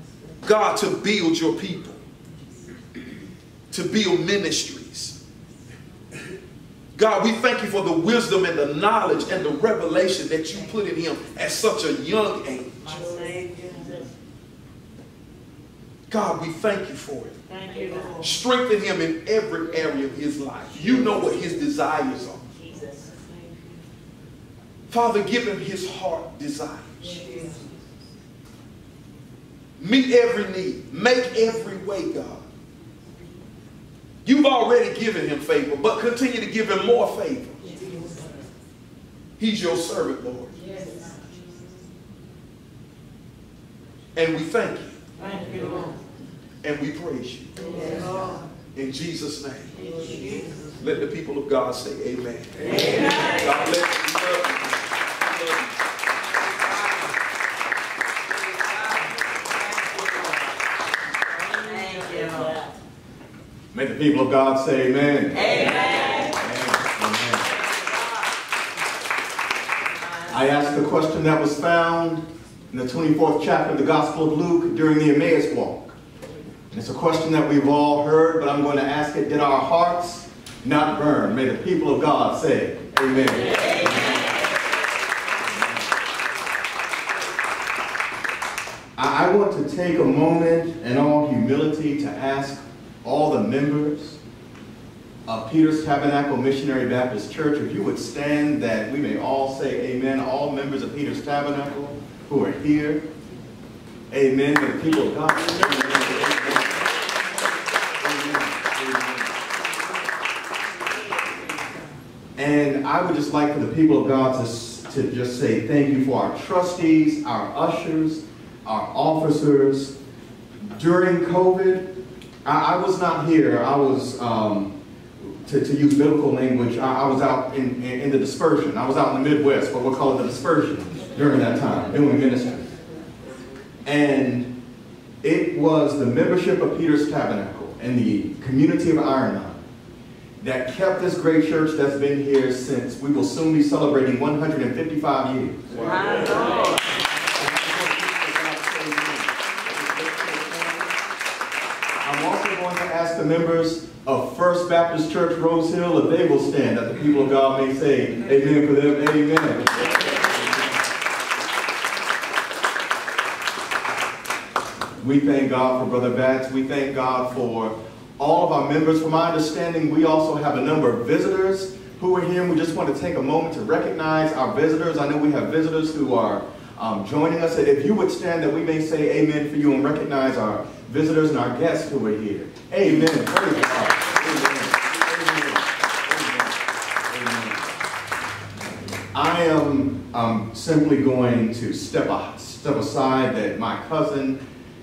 God, to build your people, to build ministries. God, we thank you for the wisdom and the knowledge and the revelation that you put in him at such a young age. God, we thank you for it. Thank you, Lord. Strengthen him in every area of his life. You know what his desires are. Jesus. Father, give him his heart desires. Jesus. Meet every need. Make every way, God. You've already given him favor, but continue to give him more favor. He's your servant, Lord. Yes. And we thank you Thank you, Lord. and we praise you. Yes, In Jesus' name. Jesus. Let the people of God say amen. God bless you. Love you. Love you. Thank you, Lord. May the people of God say amen. Amen. Amen. I asked the question that was found in the 24th chapter of the Gospel of Luke during the Emmaus walk. And it's a question that we've all heard, but I'm going to ask it. Did our hearts not burn? May the people of God say, Amen. I I want to take a moment in all humility to ask all the members of Peter's Tabernacle Missionary Baptist Church if you would stand that we may all say amen. All members of Peter's Tabernacle who are here. Amen. The people of God. And I would just like for the people of God to, to just say thank you for our trustees, our ushers, our officers. During COVID, I, I was not here. I was, um, to, to use biblical language, I, I was out in, in, in the dispersion. I was out in the Midwest, but we'll call it the dispersion during that time, doing ministry. And it was the membership of Peter's Tabernacle and the community of Ironman that kept this great church that's been here since we will soon be celebrating 155 years. Lord. I'm also going to ask the members of First Baptist Church Rose Hill if they will stand, that the people of God may say amen for them, amen. We thank God for Brother Batts. We thank God for all of our members. From my understanding, we also have a number of visitors who are here. We just want to take a moment to recognize our visitors. I know we have visitors who are um, joining us. If you would stand that we may say amen for you and recognize our visitors and our guests who are here. Amen. Praise God. Amen. I am um, simply going to step, a, step aside that my cousin,